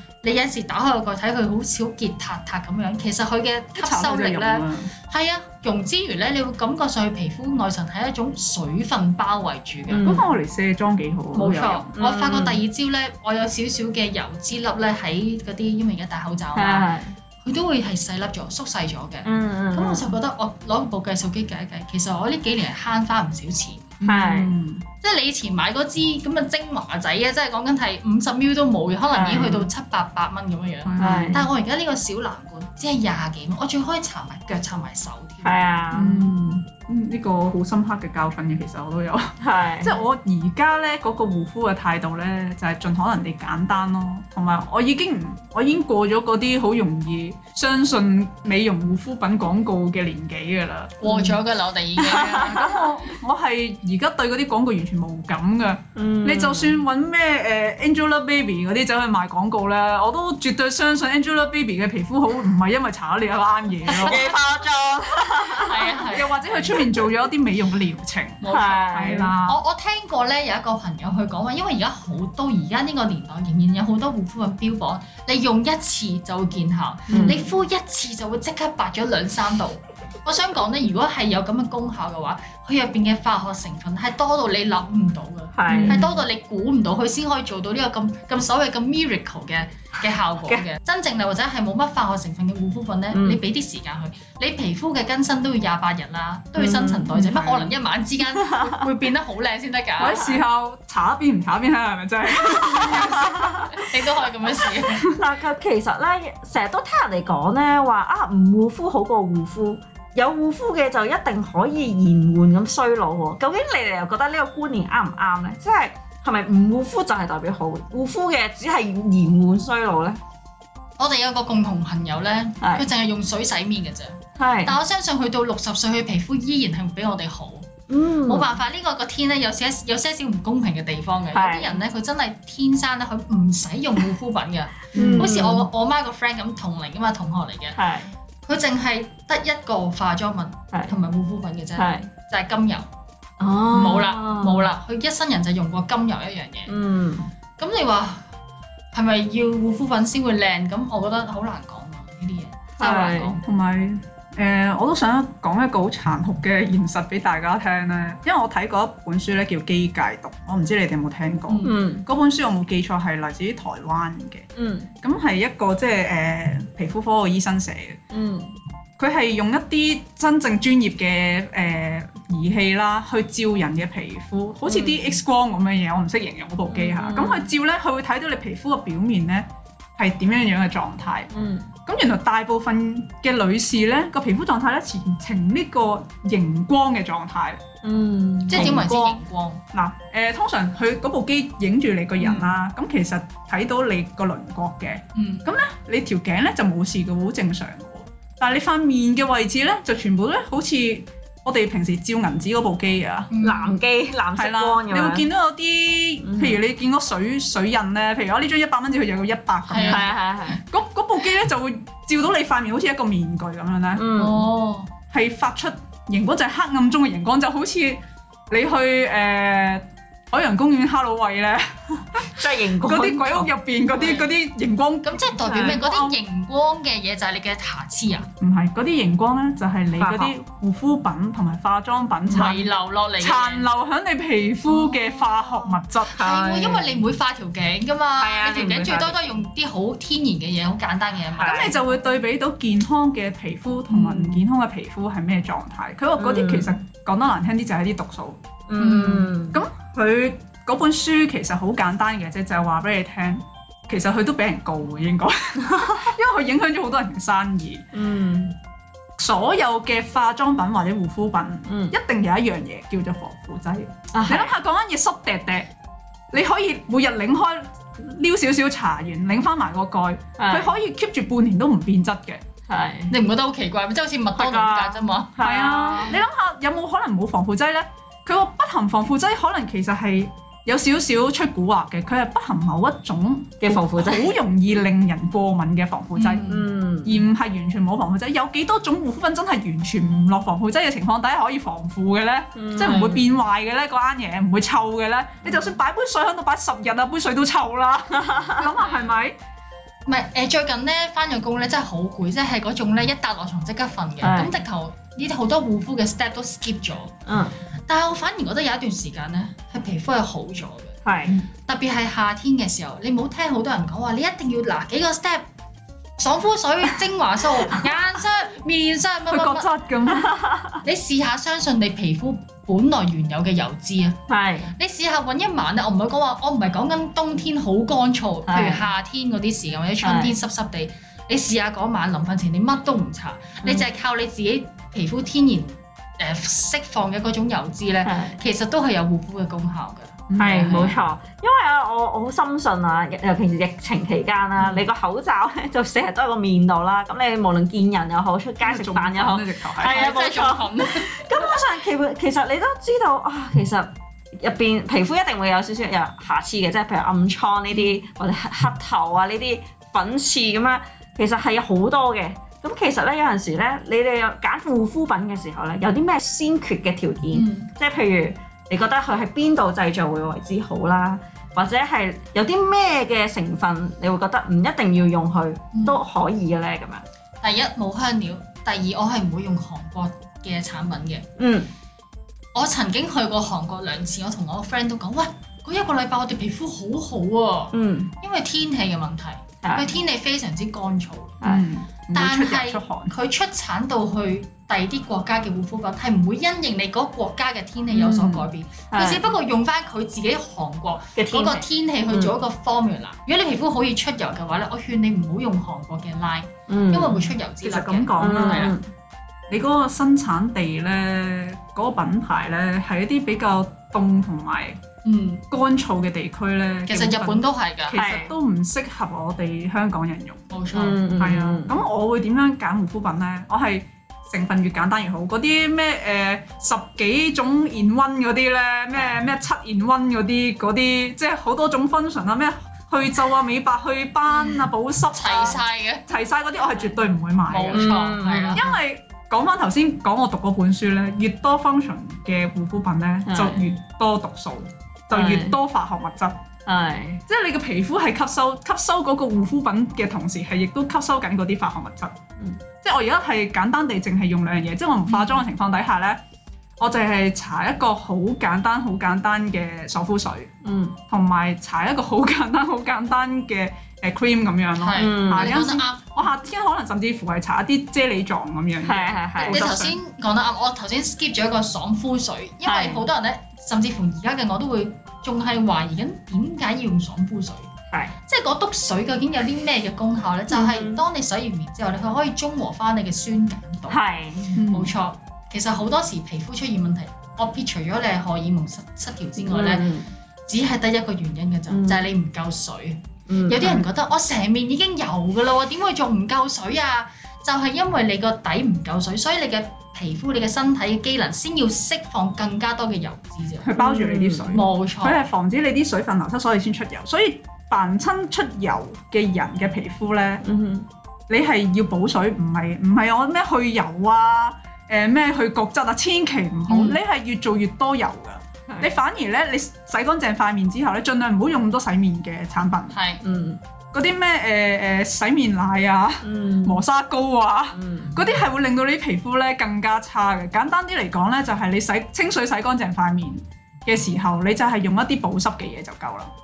你有陣時打開個蓋睇佢好似好結塔塔咁樣，其實佢嘅一吸收搽力咧就溶啦，係啊，溶之餘咧，你會感覺上去皮膚內層係一種水分包圍住嘅。嗯嗰個我嚟卸妝幾好啊，冇有錯用，嗯我發覺第二朝咧，我有少少嘅油脂粒咧喺嗰啲，因為而家戴口罩啊嘛。嗯係佢都會係細粒咗、縮細咗嘅。嗯咁我就覺得我攞部計數機計一計，其實我呢幾年係慳翻唔少錢。即係嗯係你以前買嗰支咁嘅精華仔啊，即係講緊係五十 ml 都冇嘅，可能已經去到七八百蚊咁樣樣。係但係我而家呢個小藍罐只係廿幾蚊，我仲可以搽埋腳、搽埋手係添。啊，嗯，嗯呢個好深刻嘅教訓嘅，其實我都有。係即係我而家咧嗰個護膚嘅態度咧，就係、盡可能地簡單咯，同埋我已經唔，我已經過咗嗰啲好容易相信美容護膚品廣告嘅年紀㗎啦。過咗㗎啦，我 哋已經。咁我我係而家對嗰啲廣告完全無感㗎。你嗯你就算揾咩誒 Angelababy 嗰啲走去賣廣告咧，我都絕對相 信 Angelababy 嘅皮膚好唔係因為搽咗你一個啱嘢咯。化妝係啊係 又啊。或者佢出面做咗一啲美容嘅療程，冇錯係係啦，啦，我我聽過咧有一個朋友去講話，因為而家好到而家呢個年代仍然有好多護膚品標榜，你用一次就會見效，嗯你敷一次就會即刻白咗兩三度。我想講咧，如果係有咁嘅功效嘅話，佢入邊嘅化學成分係多到你諗唔到嘅，係係多到你估唔到，佢先可以做到呢個咁咁所謂嘅 miracle 嘅嘅效果嘅。真正你或者係冇乜化學成分嘅護膚品咧，嗯你俾啲時間佢，你皮膚嘅更新都要廿八日啦，都要新陳代謝，嗯乜可能一晚之間會變得好靚先得㗎？我哋試下搽一邊唔搽一邊睇下係咪真係？你都可以咁樣試。嗱，咁其實咧，成日都聽人哋講咧話啊，唔護膚好過護膚，有護膚嘅就一定可以延緩咁衰老喎。究竟你哋又覺得呢個觀念啱唔啱咧？即係係咪唔護膚就係代表好，護膚嘅只係延緩衰老咧？我哋有個共同朋友咧，係佢淨係用水洗面嘅啫，係，但我相信佢到六十歲，佢皮膚依然係比我哋好。嗯，冇辦法，呢、個個天咧有些有些少唔公平嘅地方嘅。係有啲人咧，佢真係天生咧，佢唔使用護膚品嘅。嗯好似我我媽個 friend 咁同齡噶嘛，同學嚟嘅，係佢淨係得一個化妝品係同埋護膚品嘅啫，係，就係金油。哦 冇啦冇啦，佢一生人就用過金油一樣嘢。嗯，咁你話係咪要護膚品先會靚？咁我覺得好難講啊，呢啲嘢真係好難講。同埋誒，我都想講一個好殘酷嘅現實俾大家聽咧，因為我睇過一本書咧叫《機界毒》，我唔知你哋有冇聽過。嗯嗯嗰本書我冇記錯係嚟自於台灣嘅，嗯咁係一個即係誒、皮膚科嘅醫生寫嘅。嗯佢係用一啲真正專業嘅誒、儀器啦，去照人嘅皮膚，好似啲 X 光咁嘅嘢，我唔識形容嗰部機嚇。嗯咁佢、照咧，佢會睇到你皮膚嘅表面咧係點樣樣嘅狀態。嗯，咁原來大部分嘅女士咧個皮膚狀態咧呈呈呢個熒光嘅狀態。嗯即係點啊為之熒光熒光？嗱，誒、通常佢嗰部機影住你個人啦，咁、其實睇到你個輪廓嘅，嗯，你條頸咧就冇事嘅，好正常嘅喎。但係你塊面嘅位置咧，就全部咧好似我哋平時照銀紙嗰部機嗯啊，藍肌藍係色啦光，咁你樣會見到有啲，嗯譬如你見到水水印咧，譬如我呢張一百蚊紙，佢就有一百咁係樣，係啊係係，嗰嗰部機咧就會照到你塊面好似一個面具咁樣咧。嗯哦，係發出熒光，就係、黑暗中嘅熒光，就好似你去誒、呃海洋公園哈魯位咧，即係熒光 嗰啲鬼屋入邊嗰啲嗰啲熒光，咁即係代表咩？嗰啲熒光嘅嘢就係你嘅瑕疵啊，唔係嗰啲熒光咧，就係、你嗰啲護膚品同埋化妝品遺殘留落嚟嘅嘢。殘留喺你皮膚嘅化學物質。係喎，因為你唔會化條頸噶嘛，係啊你條你唔頸會最多都係用啲好天然嘅嘢，好簡單嘅嘢嘛。咁你就會對比到健康嘅皮膚同埋唔健康嘅皮膚係咩狀態？佢話嗰啲其實講得難聽啲就係啲毒素。嗯佢嗰本書其實好簡單嘅啫，就係話俾你聽，其實佢都俾人告嘅應該，因為佢影響咗好多人嘅生意。嗯所有嘅化妝品或者護膚品，嗯一定有一樣嘢叫做防腐劑。啊你諗下講緊嘢濕滴滴，你可以每日擰開撩少少搽完，擰翻埋個蓋，佢可以 keep 住半年都唔變質嘅。係你唔覺得好奇怪咩？即係好似麥當勞咁啫嘛。係啊，你諗下有冇可能冇防腐劑呢？佢個不含防腐劑可能其實係有少少出古惑嘅，佢係不含某一種嘅防腐劑，好容易令人過敏嘅防腐劑，嗯嗯而唔係完全冇防腐劑。有幾多種護膚品真係完全唔落防腐劑嘅情況底下可以防腐嘅呢？嗯即係唔會變壞嘅呢，嗰間嘢唔會臭嘅呢。你就算擺杯水喺度擺十日啊，杯水都臭 啦。諗下係咪？唔係誒，最近咧翻咗工咧真係好攰，即係嗰種咧一笪落床即刻瞓嘅。係咁直頭呢啲好多護膚嘅 step 都 skip 咗，嗯但係我反而覺得有一段時間咧係皮膚係好咗嘅。係特別係夏天嘅時候，你唔好聽好多人講話，你一定要嗱幾個 step，爽膚水、精華素、眼霜、面霜乜佢乜角乜。質 咁。啊你試下相信你皮膚本來原有嘅油脂啊！係你試下揾一晚啊咧，我唔會講話，我唔係講緊冬天好乾燥，譬如係夏天嗰啲時間或者春天濕濕地，你試下嗰晚臨瞓前你乜都唔搽，嗯你就係靠你自己皮膚天然誒、呃、釋放嘅嗰種油脂咧，係。其實都係有護膚嘅功效嘅。係冇錯，因為啊，我我好深信啊，尤其是疫情期間啦，你個口罩咧就成日都喺個面度啦，咁你無論見人又好，出街食飯又好，直頭係。係啊真係冇仲冚根本上其實其實你都知道啊，其實入邊皮膚一定會有少少有瑕疵嘅，即係譬如暗瘡呢啲，或者黑黑頭啊呢啲粉刺咁樣，其實係有好多嘅。咁其實咧有陣時咧，你哋有揀護膚品嘅時候咧，有啲咩先決嘅條件？嗯，即係譬如你覺得佢喺邊度製造會為之好啦，或者係有啲咩嘅成分你會覺得唔一定要用佢嗯都可以嘅咧咁樣。第一冇香料，第二我係唔會用韓國嘅產品嘅。嗯，我曾經去過韓國兩次，我同我 friend 都講，喂，嗰一個禮拜我哋皮膚好好、喎，嗯，因為天氣嘅問題，係佢天氣非常之乾燥，嗯，唔會但出係入出汗，佢出產到去第二啲國家嘅護膚品係唔會因應你嗰個國家嘅天氣有所改變，佢、只係不過用翻佢自己韓國嘅嗯嗰天個氣。天氣去做一個 formula、如果你皮膚好易出油嘅話咧，我勸你唔好用韓國嘅 line，嗯因為會出油脂其粒實嘅。咁講啦。係啊啦嗯，你嗰個生產地咧，嗰、個品牌咧係一啲比較凍同埋嗯，乾燥嘅地區咧。其實日本都係其㗎，實都唔適合我哋香港人用，冇錯。嗯，係啊嗯。咁我會點樣揀護膚品咧？我係成分越簡單越好。嗰啲咩誒十幾種 in one 嗰啲咧，嗯咩咩七 in one 嗰啲嗰啲，即係好多種 function 啊，咩去皺啊、美白、去斑啊、嗯保濕齊啊，晒嘅，齊晒嗰啲，我係絕對唔會買冇。嘅嗯錯，係啦。因為講翻頭先講我讀嗰本書咧，越多 function 嘅護膚品咧，係就越多毒素，就係越多化學物質。係即係你嘅皮膚係吸收吸收嗰個護膚品嘅同時，係亦都吸收緊嗰啲化學物質。嗯即係我而家係簡單地淨係用兩樣嘢，即係我唔化妝嘅情況底下咧，我就係搽一個好簡單、好簡單嘅爽膚水，嗯同埋搽一個好簡單、好簡單嘅誒 cream 咁樣咯。係，嗯啊你有講陣得時啱。我夏天可能甚至乎係搽一啲啫喱狀咁樣嘅。係係係你頭先講得啱，我頭先 skip 咗一個爽膚水，因為係好多人咧，甚至乎而家嘅我都會仲係懷疑緊點解要用爽膚水，係嗯即係嗰督水究竟有啲咩嘅功效咧？就係當你洗完面之後咧，佢可以中和翻你嘅酸鹼度。係嗯冇錯，其實好多時皮膚出現問題，我撇除咗你係荷爾蒙失失調之外咧，嗯只係得一個原因嘅咋，嗯就係你唔夠水。嗯有啲人覺得哦我成面已經油㗎啦喎，點會仲唔夠水啊？就係因為你個底唔夠水，所以你嘅皮膚、你嘅身體嘅機能先要釋放更加多嘅油脂啫。佢包住你啲水，冇嗯佢錯，係防止你啲水分流失，所以先出油。所以凡親出油嘅人嘅皮膚咧，嗯你係要補水，唔係唔係我咩去油啊，誒、咩去角質啊，千祈唔好，嗯你係越做越多油㗎。係你反而咧，你洗乾淨塊面之後咧，盡量唔好用咁多洗面嘅產品，係嗯嗰啲咩誒誒洗面奶啊、嗯磨砂膏啊，嗯嗰啲係會令到你皮膚咧更加差嘅。簡單啲嚟講咧，就係你洗清水洗乾淨塊面嘅時候，你就係用一啲保濕嘅嘢就夠啦。